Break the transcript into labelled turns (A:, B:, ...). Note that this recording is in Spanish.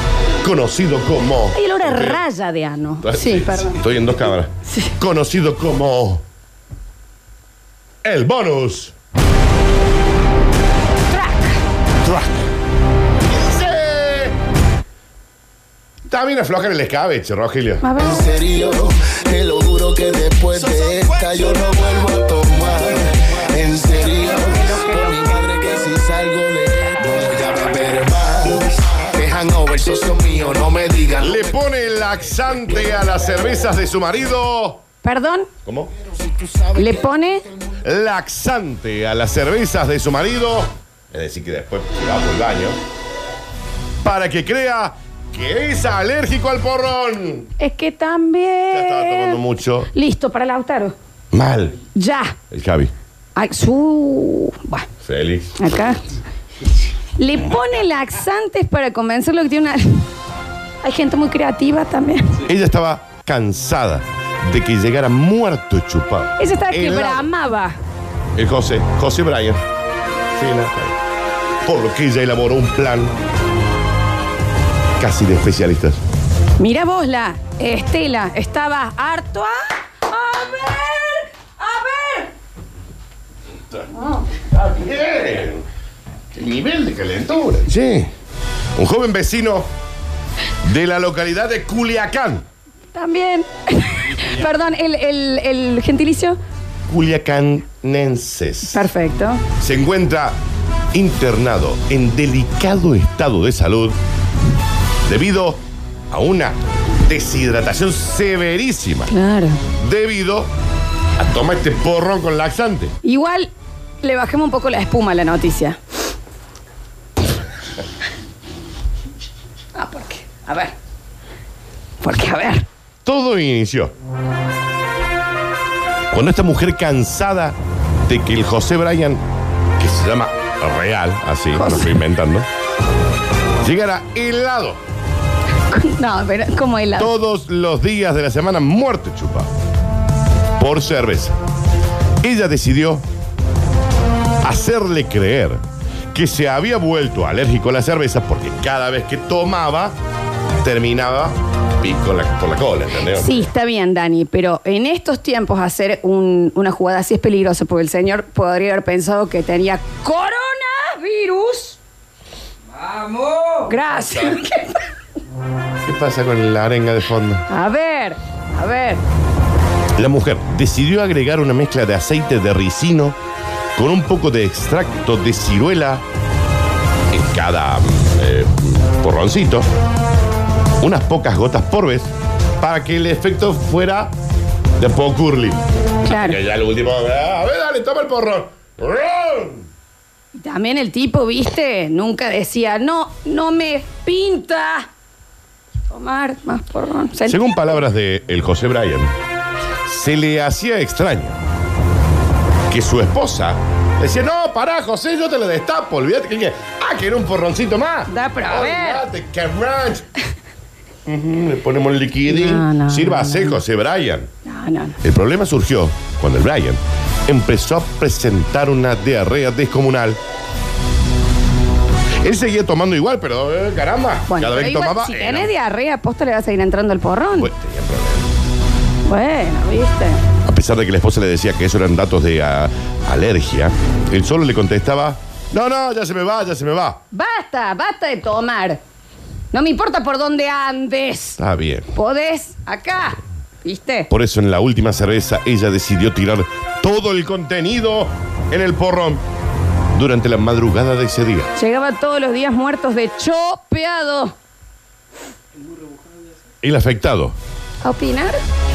A: conocido como.
B: Hay olor a raya de ano. Sí, perdón.
A: Estoy en dos cámaras. Conocido como. El bonus
B: Track.
A: track. Sí. También aflojan el escabeche, Rogelio.
B: A ver.
C: serio, te lo juro que después de esta yo no vuelvo a tomar. En serio, por mi madre que si salgo de esto voy a beber más. De hangover, socio mío, no me digan.
A: Le pone laxante a las cervezas de su marido.
B: Perdón,
A: ¿Cómo?
B: le pone.
A: Laxante a las cervezas de su marido. Es decir, que después se va por el baño. Para que crea que es alérgico al porrón.
B: Es que también.
A: Ya estaba tomando mucho.
B: Listo para Lautaro.
A: Mal.
B: Ya.
A: El Javi.
B: Ay, su. Bueno,
A: Félix.
B: acá. Le pone laxantes para convencerlo que tiene una. Hay gente muy creativa también.
A: Ella estaba cansada de que llegara muerto y chupado.
B: Esa estaba que
A: Helado.
B: bramaba.
A: El José, José Bryan. Sí, no, está bien. Por lo que ella elaboró un plan casi de especialistas.
B: Mira vos, la Estela, estaba harto a. A ver, a ver.
A: Está bien. El nivel de calentura. Sí. Un joven vecino de la localidad de Culiacán.
B: También. Perdón, el, el, el gentilicio.
A: Culiacanenses.
B: Perfecto.
A: se encuentra internado en delicado estado de salud debido a una deshidratación severísima,
B: Claro.
A: debido a tomar este porrón con laxante.
B: Igual le bajemos un poco la espuma a la noticia. Ah, ¿por qué? A ver. Porque, a ver.
A: Todo inició cuando esta mujer cansada de que el José Bryan, que se llama Real, así, no lo estoy inventando, llegara helado
B: No, pero como el
A: todos los días de la semana muerte chupa por cerveza. Ella decidió hacerle creer que se había vuelto alérgico a la cerveza porque cada vez que tomaba terminaba pico la- por la cola, ¿entendés?
B: Sí, está bien, Dani, pero en estos tiempos hacer un- una jugada así es peligroso porque el señor podría haber pensado que tenía coronavirus. ¡Vamos! Gracias.
A: ¿Qué pasa con la arenga de fondo?
B: A ver, a ver.
A: La mujer decidió agregar una mezcla de aceite de ricino con un poco de extracto de ciruela en cada mm, eh, porroncito, unas pocas gotas por vez, para que el efecto fuera de poco curly.
B: Claro.
A: Que ya el último. "Ah, A ver, dale, toma el porrón. ¡Rum!
B: También el tipo, viste, nunca decía, no, no me pinta tomar más porrón. Se-
A: Según palabras de el José Bryan, se le hacía extraño que su esposa decía, no, pará, José, yo te lo destapo, olvídate que... Ah, que era un porroncito más.
B: Da, pero a ver.
A: Olvídate, cabrón. Ujú, Le ponemos el liquidín.
B: No, no,
A: Sírvase, José Bryan.
B: No, no, no.
A: El problema surgió cuando el Bryan empezó a presentar una diarrea descomunal. Él seguía tomando igual, pero eh, caramba,
B: Bueno,
A: cada vez
B: pero
A: que
B: igual,
A: tomaba...
B: si
A: era-
B: tenés diarrea, posta le va a seguir entrando el porrón.
A: Pues, tenía problemas.
B: Bueno, viste.
A: A pesar de que la esposa le decía que eso eran datos de ah, alergia, él solo le contestaba, no, no, ya se me va, ya se me va.
B: Basta, basta de tomar. No me importa por dónde andes.
A: Está Ah, bien.
B: Podés acá, viste.
A: Por eso en la última cerveza ella decidió tirar todo el contenido en el porrón durante la madrugada de ese día.
B: Llegaba todos los días muertos de chopeado.
A: El afectado
B: ¿A opinar?